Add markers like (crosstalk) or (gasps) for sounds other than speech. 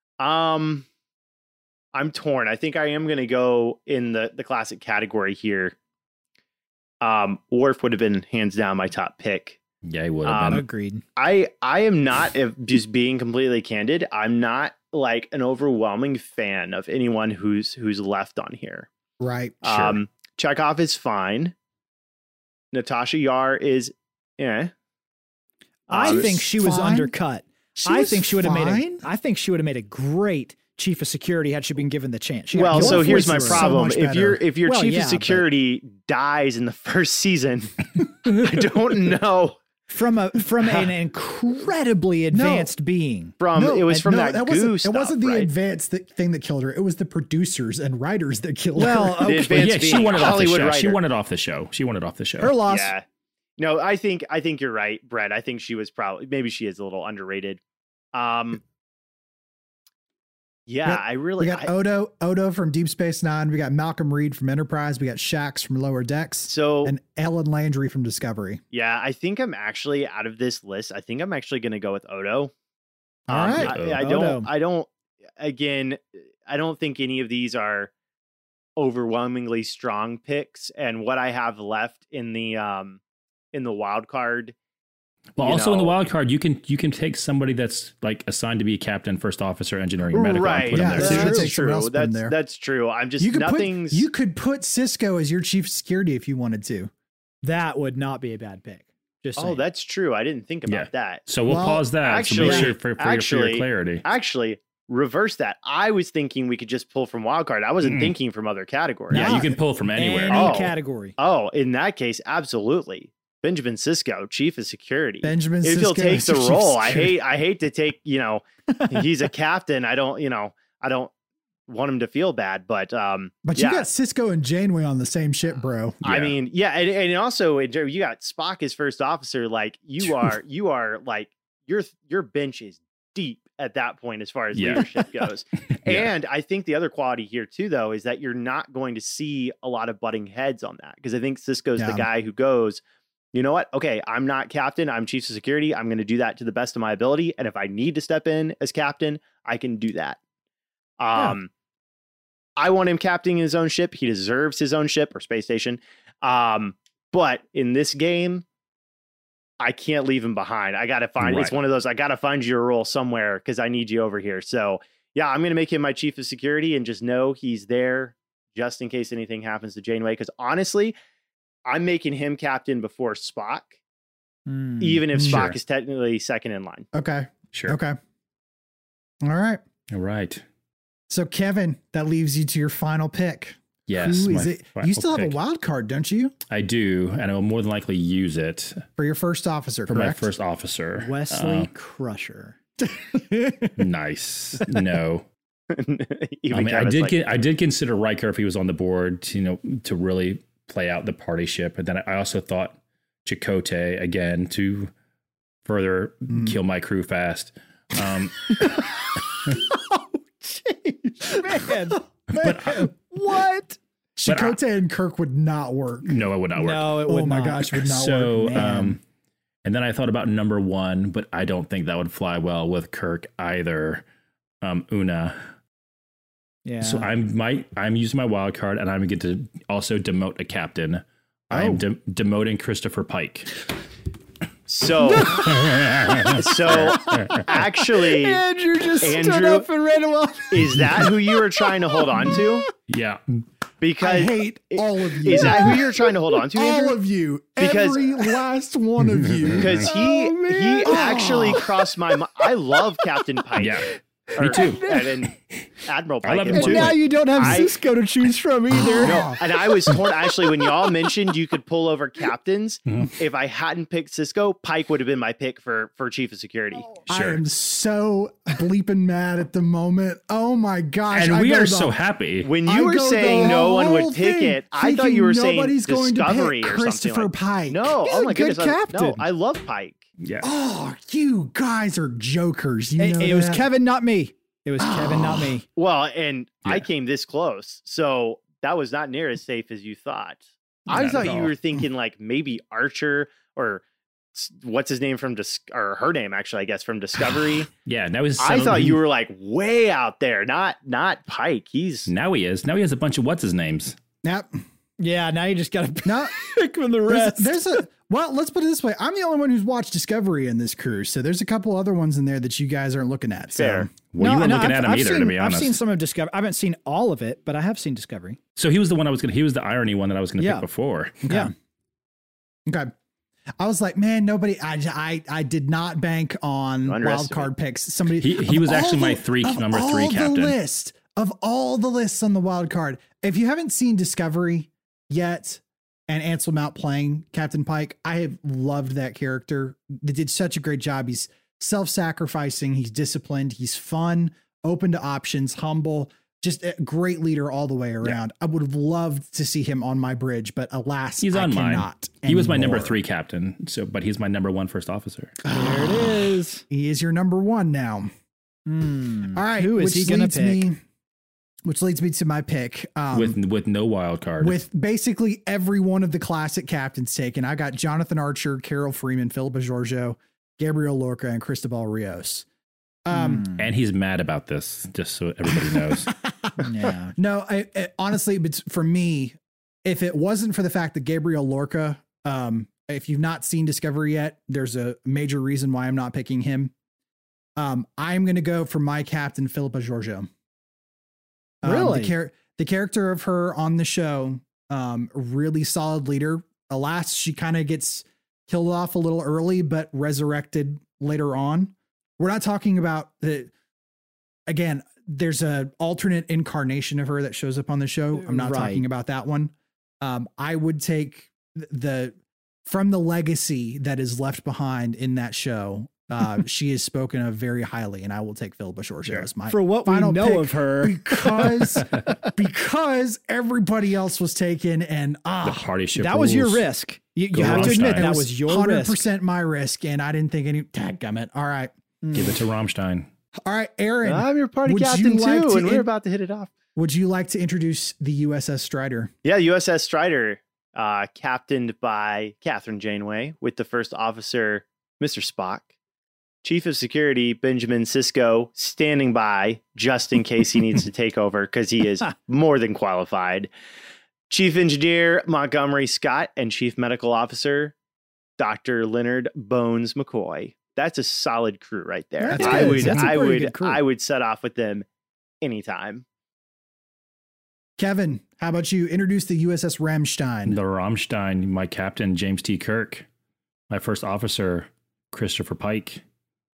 Um, I'm torn. I think I am going to go in the the classic category here. Um, Worf would have been hands down my top pick. Yeah, he would have Um, been. Agreed. I I am not if just being completely candid, I'm not like an overwhelming fan of anyone who's who's left on here. Right. Sure. Um Chekhov is fine. Natasha Yar is eh. I Um, think she was fine. undercut. She I was think she would have made fine. a I think she would have made a great chief of security had she been given the chance. She got well, killed so for here's my it. so much problem. if better. your if your Well, chief yeah, of but- security dies in the (laughs) first (laughs) season, I don't know from a (laughs) from an incredibly advanced being. from Um, it was and from no, that, goo wasn't, stuff, It wasn't the right? advanced th- thing that killed her. It was the producers and writers that killed Well, her. (laughs) okay. The advanced yeah, she being wanted off the show. Hollywood She writer. wanted off the show. She wanted off the show. Her loss. Yeah. No, I think I think you're right, Brett. I think she was probably maybe she is a little underrated. Um Yeah, Yep. I we really got I- Odo, Odo from Deep Space Nine. We got Malcolm Reed from Enterprise. We got Shax from Lower Decks, so and Ellen Landry from Discovery. yeah, I think I'm actually out of this list. I think I'm actually going to go with Odo. All Um, right. I, I Odo. don't I don't again, I don't think any of these are overwhelmingly strong picks and what I have left in the um in the wild card Well, you also in the know. wild card, you can you can take somebody that's like assigned to be a captain, first officer, engineering, medical, and right put Yeah, them that's so there. you too. could true. take someone else from that's there. that's true i'm just you could nothing's put you could put Cisco as your chief security if you wanted to. That would not be a bad pick. Just Oh, saying. that's true. I didn't think about Yeah. that. So we'll Well, pause that to actually- make sure for, for, your, for actually- your clarity. Actually, reverse that. I was thinking we could just pull from wildcard. I wasn't Mm-mm. thinking from other categories. Mm. yeah, Nah. you can pull from anywhere. Any Oh. category. Oh, in that case, absolutely. Benjamin Cisco, chief of security. Benjamin if Cisco he'll (laughs) take as the your chief role, I security. hate I hate to take, you (laughs) know, he's a captain. I don't, you know, I don't want him to feel bad, but um But yeah, you got Cisco and Janeway on the same ship, bro. I Yeah. mean, yeah, and, and also in terms- you got Spock as first officer. Like you are, you are like your your bench is deep at that point as far as Yeah. leadership goes. Yeah. And I think the other quality here too, though, is that you're not going to see a lot of butting heads on that because I think Cisco's Yeah. the guy who goes. You know what? Okay, I'm not captain. I'm chief of security. I'm going to do that to the best of my ability. And if I need to step in as captain, I can do that. Yeah. Um, I want him captaining his own ship. He deserves his own ship or space station. Um, but in this game, I can't leave him behind. I got to find. It's Right. one of those. I got to find your role somewhere because I need you over here. So yeah, I'm gonna make him my chief of security and just know he's there just in case anything happens to Janeway. Because honestly, I'm making him captain before Spock, Hmm. even if Spock Mm, Sure. is technically second in line. (laughs) Okay. sure. Okay. All right. All right. So Kevin, that leaves you to your final pick. Yes. Who is my it? final You still have pick. a wild card, don't you? I do, and I will more than likely use it For your first officer, for my correct? first Uh, officer. (laughs) Wesley (laughs) Uh, Crusher. nice. No. I Even mean, I Kevin's did like, get, I did consider Riker if he was on the board, to, you know, to really play out the party ship, and then I also thought Chakotay again to further Mm. (laughs) kill my crew fast. Um, Jeez, man. (laughs) But I- Man, what? But I- uh, Chakotay and Kirk would not work. no, it would not work. No, it would Oh my not. gosh, would not work. so, man. um, and then I thought about number one, but I don't think that would fly well with Kirk either. Um, Una. Yeah. So I'm my I'm using my wild card, and I'm going to also demote a captain. I'm Oh. de- demoting Christopher Pike. so (laughs) so actually Andrew just stood Andrew- up and ran off. is that who you were trying to hold on (laughs) to? yeah, I Because hate it- all of you. is that who you're trying to hold on to, all Andrew? of you? Because- every last one of you. (laughs) Because he Oh, man. he Oh. actually crossed my mind. I love (laughs) Captain Pike. yeah. Me too. And then Admiral I Pike. love him and- And too. now you don't have I- Cisco to choose from (laughs) either. No, and I was torn. Actually, when y'all mentioned you could pull (laughs) over captains, Mm-hmm. Mhm. if I hadn't picked Cisco, Pike would have been my pick for for chief of security. I Sure. am so bleeping mad at the moment. Oh my gosh! and I we go are the- so happy. When I you were go the saying no one whole would pick thing it, I thought thinking you were saying nobody's going to pick Discovery or something. Christopher Like. Pike. No, He's oh a my good goodness, I- captain. no, I love Pike. yeah, (gasps) Oh, you guys are jokers. You It, know it was that? Kevin, not me. It was Kevin, not (gasps) me. Well, and I Yeah. came this close, so that was not near as safe as you thought. Not I at thought you all. were thinking like maybe Archer or s- what's his name from Dis- or her name actually, I guess from Discovery. yeah. Now he's I thought suddenly- you were like way out there, not not Pike. He's Now he is. Now he has a bunch of what's his names. Yep. Yeah, now you just (laughs) got to No, pick from the there's, rest. there's a well. Let's put it this way: I'm the only one who's watched Discovery in this crew, so there's a couple other ones in there that you guys aren't looking at. So. Fair. Well, you weren't looking at him either, seen, to be honest. I've seen some of Discovery. I haven't seen all of it, but I have seen Discovery. so he was the one I was going. to He was the irony one that I was going to Yeah. pick before. Yeah. Okay. I was like, man, nobody. I I, I did not bank on wild Underestimate. card picks. Somebody. He- he of was all actually my the- three- of number all three the captain. list of all the lists on the wild card. If you haven't seen Discovery yet, and Ansel Mount playing Captain Pike, I have loved that character. They did such a great job. He's self-sacrificing. He's disciplined. He's fun, open to options, humble. Just a great leader all the way around. I would have loved to see him on my bridge, but alas, He's I on mine. cannot He was my number anymore. three captain. So, but he's my number one first officer. There it is. He is your number one now. Hmm. All right. Who is which he going leads to pick? Me, which leads me to my pick. Um, with with, with no wild card. basically every one of the classic captains taken. I got Jonathan Archer, Carol Freeman, Philippa Giorgio, Gabriel Lorca, and Cristobal Rios. Um, Hmm. and he's mad about this, just so everybody (laughs) knows. yeah. No, I, I honestly, but for me, if it wasn't for the fact that Gabriel Lorca, um, if you've not seen Discovery yet, there's a major reason why I'm not picking him. Um, I'm going to go for my captain, Philippa Giorgio. Um, Really? The, char- the character of her on the show, um, really solid leader. Alas, she kind of gets killed off a little early, but resurrected later on. We're not talking about the again, there's a alternate incarnation of her that shows up on the show. I'm not Right. talking about that one. Um, I would take th- the from the legacy that is left behind in that show. Uh, she is spoken of very highly, and I will take Philippa Giorgio Sure. as (laughs) my For what we Final pick. know of her, because because everybody else was taken, and the ah, party ship. that was your rules. risk. You, Go you have to Rammstein. admit that It was your hundred risk. percent my risk, and I didn't think any. Dadgummit. All right, Mm. Give it to Rammstein. all right, Aaron. Ah. I'm your party would you captain too, like to and in- we're about to hit it off. Would you like to introduce the USS Strider? Yeah, USS Strider, uh, captained by Catherine Janeway, with the first officer, Mr. Spock, Chief of Security, Benjamin Sisko, standing by just in case he needs to take over because he is more than qualified. Chief Engineer, Montgomery Scott, and Chief Medical Officer, Dr. Leonard Bones McCoy. That's a solid crew right there. That's I good. would, That's a I pretty good would, crew. I would set off with them anytime. Kevin, how about you introduce the USS Ramstein? The Rammstein, my captain, James T. Kirk. My first officer, Christopher Pike.